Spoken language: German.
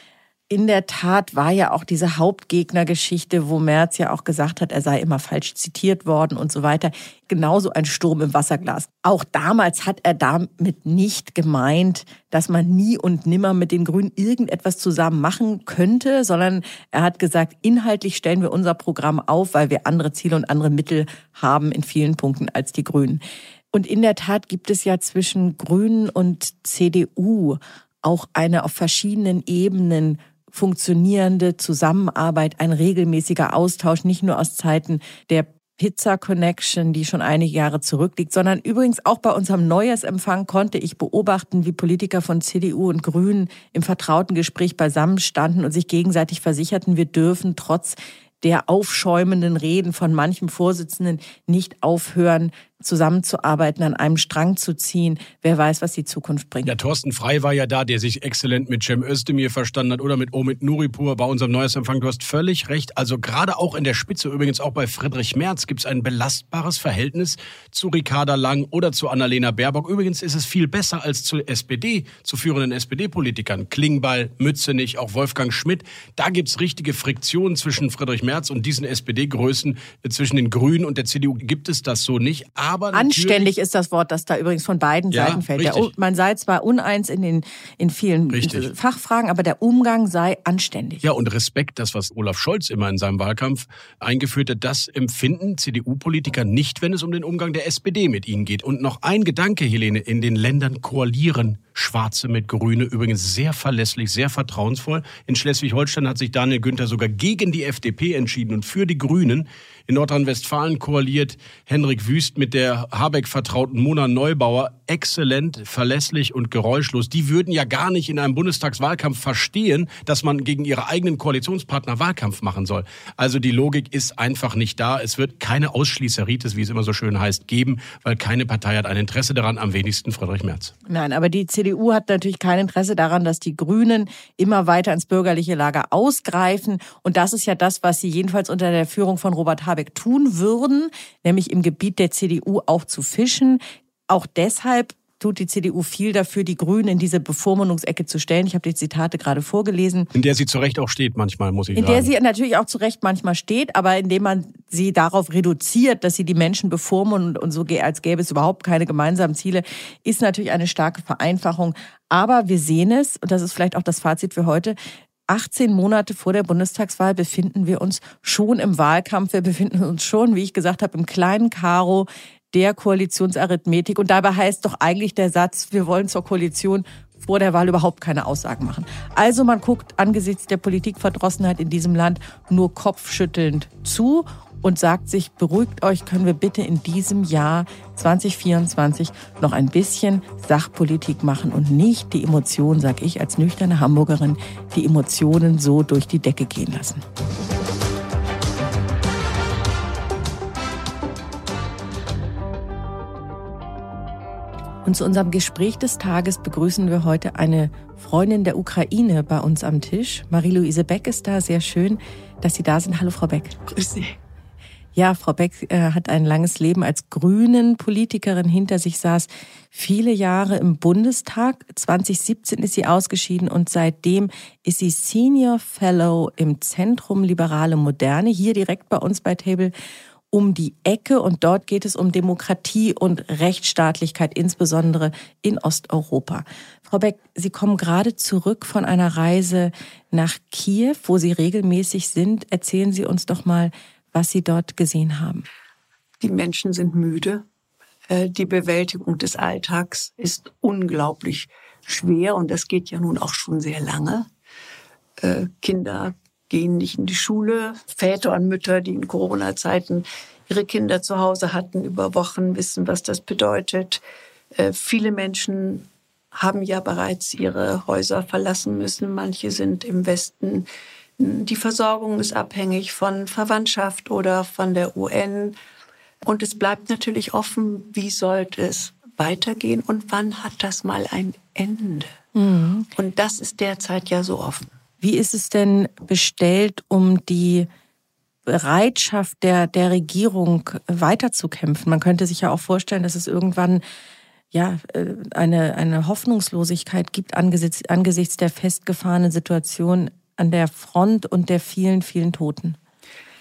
in der Tat war ja auch diese Hauptgegnergeschichte, wo Merz ja auch gesagt hat, er sei immer falsch zitiert worden und so weiter, genauso ein Sturm im Wasserglas. Auch damals hat er damit nicht gemeint, dass man nie und nimmer mit den Grünen irgendetwas zusammen machen könnte, sondern er hat gesagt, inhaltlich stellen wir unser Programm auf, weil wir andere Ziele und andere Mittel haben in vielen Punkten als die Grünen. Und in der Tat gibt es ja zwischen Grünen und CDU auch eine auf verschiedenen Ebenen funktionierende Zusammenarbeit, ein regelmäßiger Austausch, nicht nur aus Zeiten der Pizza Connection, die schon einige Jahre zurückliegt, sondern übrigens auch bei unserem Neujahrsempfang konnte ich beobachten, wie Politiker von CDU und Grünen im vertrauten Gespräch beisammenstanden und sich gegenseitig versicherten, wir dürfen trotz der aufschäumenden Reden von manchem Vorsitzenden nicht aufhören, zusammenzuarbeiten, an einem Strang zu ziehen. Wer weiß, was die Zukunft bringt. Ja, Thorsten Frei war ja da, der sich exzellent mit Cem Özdemir verstanden hat oder mit Omid Nuripur bei unserem Neujahrsempfang. Du hast völlig recht. Also gerade auch in der Spitze, übrigens auch bei Friedrich Merz, gibt es ein belastbares Verhältnis zu Ricarda Lang oder zu Annalena Baerbock. Übrigens ist es viel besser als zur SPD, zu führenden SPD-Politikern. Klingbeil, Mützenich, auch Wolfgang Schmidt. Da gibt es richtige Friktionen zwischen Friedrich Merz und diesen SPD-Größen. Zwischen den Grünen und der CDU gibt es das so nicht. Aber Anständig ist das Wort, das da übrigens von beiden ja, Seiten fällt. Der, man sei zwar uneins in, den, in vielen richtig. Fachfragen, aber der Umgang sei anständig. Ja, und Respekt, das, was Olaf Scholz immer in seinem Wahlkampf eingeführt hat, das empfinden CDU-Politiker nicht, wenn es um den Umgang der SPD mit ihnen geht. Und noch ein Gedanke, Helene, in den Ländern koalieren Schwarze mit Grüne, übrigens sehr verlässlich, sehr vertrauensvoll. In Schleswig-Holstein hat sich Daniel Günther sogar gegen die FDP entschieden und für die Grünen. In Nordrhein-Westfalen koaliert Henrik Wüst mit der Habeck vertrauten Mona Neubauer exzellent, verlässlich und geräuschlos. Die würden ja gar nicht in einem Bundestagswahlkampf verstehen, dass man gegen ihre eigenen Koalitionspartner Wahlkampf machen soll. Also die Logik ist einfach nicht da. Es wird keine Ausschließeritis, wie es immer so schön heißt, geben, weil keine Partei hat ein Interesse daran, am wenigsten Friedrich Merz. Nein, aber die CDU hat natürlich kein Interesse daran, dass die Grünen immer weiter ins bürgerliche Lager ausgreifen. Und das ist ja das, was sie jedenfalls unter der Führung von Robert Habeck Habeck tun würden, nämlich im Gebiet der CDU auch zu fischen. Auch deshalb tut die CDU viel dafür, die Grünen in diese Bevormundungsecke zu stellen. Ich habe die Zitate gerade vorgelesen. In der sie zu Recht auch steht manchmal, muss ich in sagen. In der sie natürlich auch zu Recht manchmal steht, aber indem man sie darauf reduziert, dass sie die Menschen bevormunden und so als gäbe es überhaupt keine gemeinsamen Ziele, ist natürlich eine starke Vereinfachung. Aber wir sehen es, und das ist vielleicht auch das Fazit für heute, 18 Monate vor der Bundestagswahl befinden wir uns schon im Wahlkampf. Wir befinden uns schon, wie ich gesagt habe, im kleinen Karo der Koalitionsarithmetik. Und dabei heißt doch eigentlich der Satz, wir wollen zur Koalition vor der Wahl überhaupt keine Aussagen machen. Also man guckt angesichts der Politikverdrossenheit in diesem Land nur kopfschüttelnd zu und sagt sich, beruhigt euch, können wir bitte in diesem Jahr 2024 noch ein bisschen Sachpolitik machen und nicht die Emotionen, sag ich als nüchterne Hamburgerin, die Emotionen so durch die Decke gehen lassen. Und zu unserem Gespräch des Tages begrüßen wir heute eine Freundin der Ukraine bei uns am Tisch. Marie-Louise Beck ist da. Sehr schön, dass Sie da sind. Hallo, Frau Beck. Grüß Sie. Ja, Frau Beck äh, hat ein langes Leben als grünen Politikerin hinter sich, saß viele Jahre im Bundestag. 2017 ist sie ausgeschieden und seitdem ist sie Senior Fellow im Zentrum Liberale Moderne, hier direkt bei uns bei Table um die Ecke und dort geht es um Demokratie und Rechtsstaatlichkeit, insbesondere in Osteuropa. Frau Beck, Sie kommen gerade zurück von einer Reise nach Kiew, wo Sie regelmäßig sind. Erzählen Sie uns doch mal, was Sie dort gesehen haben. Die Menschen sind müde. Äh, die Bewältigung des Alltags ist unglaublich schwer und das geht ja nun auch schon sehr lange. Äh, Kinder gehen nicht in die Schule. Väter und Mütter, die in Corona-Zeiten ihre Kinder zu Hause hatten über Wochen, wissen, was das bedeutet. Äh, viele Menschen haben ja bereits ihre Häuser verlassen müssen. Manche sind im Westen. Die Versorgung ist abhängig von Verwandtschaft oder von der UN. Und es bleibt natürlich offen, wie sollte es weitergehen und wann hat das mal ein Ende? Mhm. Und das ist derzeit ja so offen. Wie ist es denn bestellt um die Bereitschaft der, der Regierung weiterzukämpfen? Man könnte sich ja auch vorstellen, dass es irgendwann ja, äh, eine, eine Hoffnungslosigkeit gibt angesichts, angesichts der festgefahrenen Situation an der Front und der vielen, vielen Toten.